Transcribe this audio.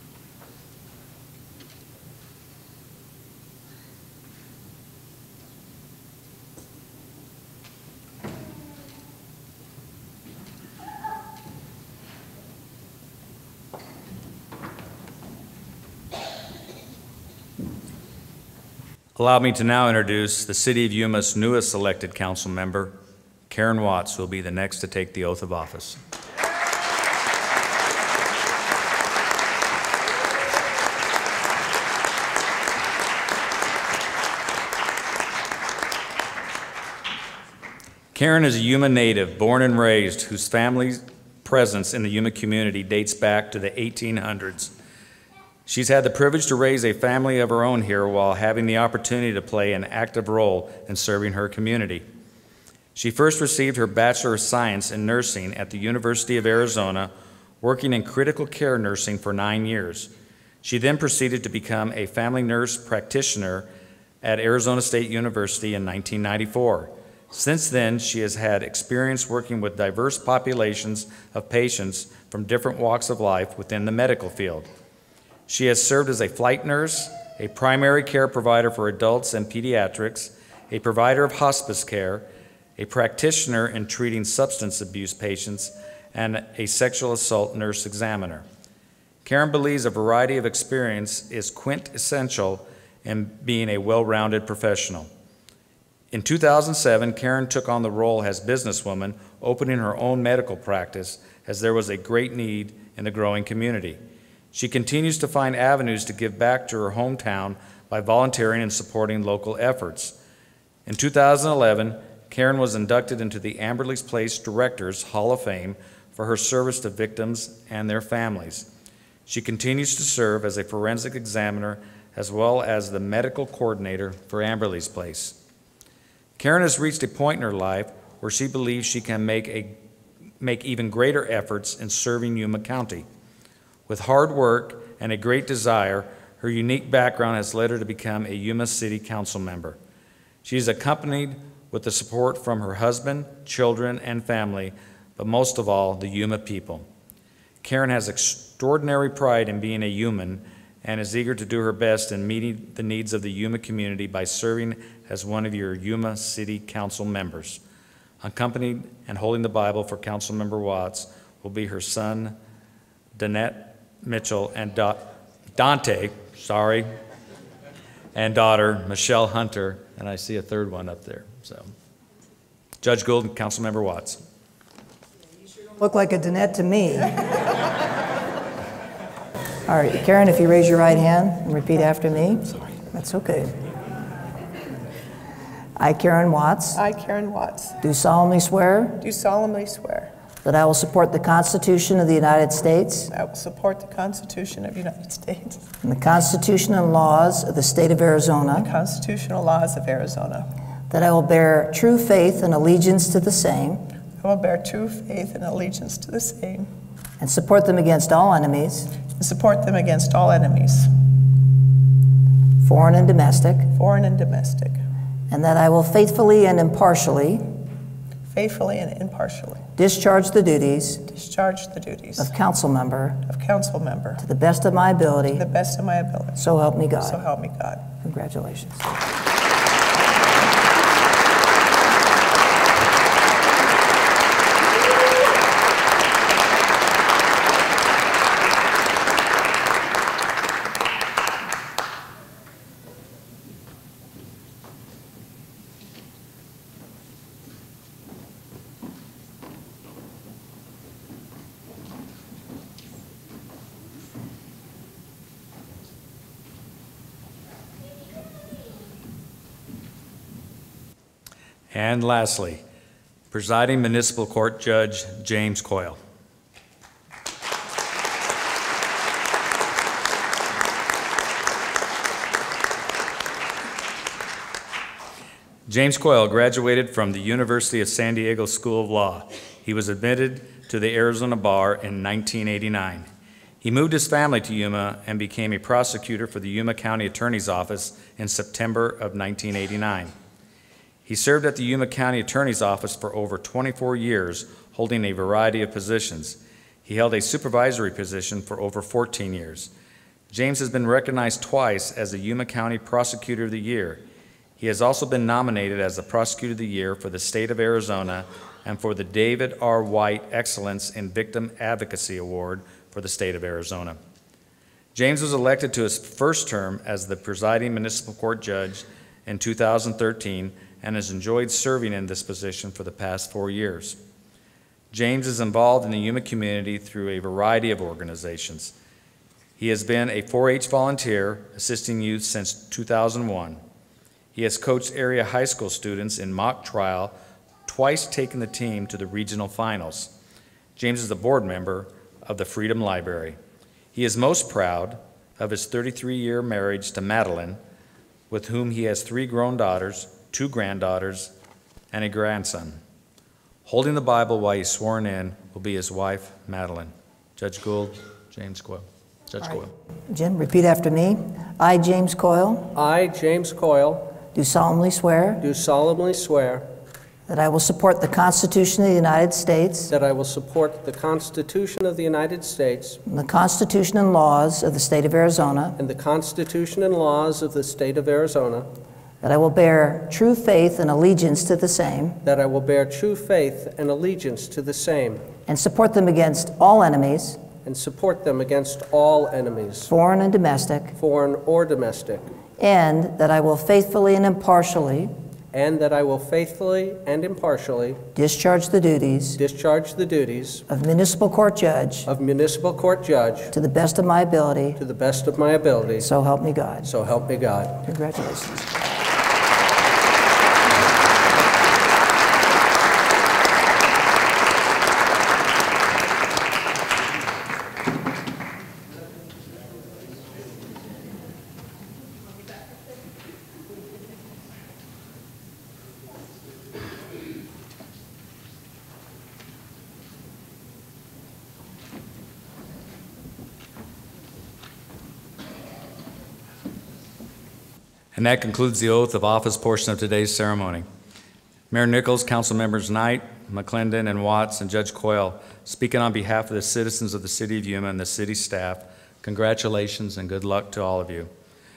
Allow me to now introduce the City of Yuma's newest elected council member, Karen Watts, who will be the next to take the oath of office. Karen is a Yuma native, born and raised, whose family's presence in the Yuma community dates back to the 1800s. She's had the privilege to raise a family of her own here while having the opportunity to play an active role in serving her community. She first received her Bachelor of Science in Nursing at the University of Arizona, working in critical care nursing for nine years. She then proceeded to become a family nurse practitioner at Arizona State University in 1994. Since then, she has had experience working with diverse populations of patients from different walks of life within the medical field. She has served as a flight nurse, a primary care provider for adults and pediatrics, a provider of hospice care, a practitioner in treating substance abuse patients, and a sexual assault nurse examiner. Karen believes a variety of experience is quintessential in being a well rounded professional. In 2007, Karen took on the role as businesswoman, opening her own medical practice as there was a great need in the growing community. She continues to find avenues to give back to her hometown by volunteering and supporting local efforts. In 2011, Karen was inducted into the Amberley's Place Directors Hall of Fame for her service to victims and their families. She continues to serve as a forensic examiner as well as the medical coordinator for Amberley's Place. Karen has reached a point in her life where she believes she can make, a, make even greater efforts in serving Yuma County. With hard work and a great desire, her unique background has led her to become a Yuma City Council member. She is accompanied with the support from her husband, children, and family, but most of all, the Yuma people. Karen has extraordinary pride in being a human and is eager to do her best in meeting the needs of the Yuma community by serving as one of your Yuma City Council members. Accompanied and holding the Bible for Councilmember Watts will be her son, Danette Mitchell, and Da- Dante, sorry, and daughter, Michelle Hunter, and I see a third one up there, so. Judge Gould and Councilmember Watts. Look like a Danette to me. All right, Karen, if you raise your right hand and repeat after me. That's okay. I, Karen Watts, I, Karen Watts, do solemnly swear do solemnly swear that I will support the Constitution of the United States I will support the Constitution of the United States, and the Constitution and laws of the state of Arizona. the constitutional laws of Arizona, that I will bear true faith and allegiance to the same I will bear true faith and allegiance to the same and support them against all enemies, and support them against all enemies, foreign and domestic, foreign and domestic, and that I will faithfully and impartially faithfully and impartially discharge the duties discharge the duties of council member of council member to the best of my to ability, the best of my ability. so help me God So help me God. Congratulations. And lastly, presiding municipal court judge James Coil. James Coil graduated from the University of San Diego School of Law. He was admitted to the Arizona Bar in 1989. He moved his family to Yuma and became a prosecutor for the Yuma County Attorney's Office in September of 1989. He served at the Yuma County Attorney's Office for over 24 years, holding a variety of positions. He held a supervisory position for over 14 years. James has been recognized twice as the Yuma County Prosecutor of the Year. He has also been nominated as the Prosecutor of the Year for the state of Arizona and for the David R. White Excellence in Victim Advocacy Award for the state of Arizona. James was elected to his first term as the presiding municipal court judge in 2013 and has enjoyed serving in this position for the past four years. James is involved in the Yuma community through a variety of organizations. He has been a 4 H volunteer assisting youth since 2001. He has coached area high school students in mock trial, twice taking the team to the regional finals. James is a board member of the Freedom Library. He is most proud of his 33 year marriage to Madeline, with whom he has three grown daughters, two granddaughters, and a grandson. Holding the Bible while he's sworn in will be his wife, Madeline. Judge Gould, James Coil. Judge All right. Coil. Jim, repeat after me. I, James Coil, I, James Coil, do solemnly swear do solemnly swear that I will support the Constitution of the United States that I will support the Constitution of the United States and the Constitution and laws of the state of Arizona, and the Constitution and laws of the state of Arizona, that I will bear true faith and allegiance to the same that I will bear true faith and allegiance to the same, and support them against all enemies, and support them against all enemies, foreign and domestic, foreign or domestic, and that I will faithfully and impartially and that I will faithfully and impartially discharge the duties discharge the duties of municipal court judge of municipal court judge to the best of my ability, to the best of my ability, so help me God. so help me God. Congratulations. And that concludes the oath of office portion of today's ceremony. Mayor Nicholls, council members Knight, McClendon, and Watts, and Judge Coil, speaking on behalf of the citizens of the city of Yuma and the city staff, congratulations and good luck to all of you.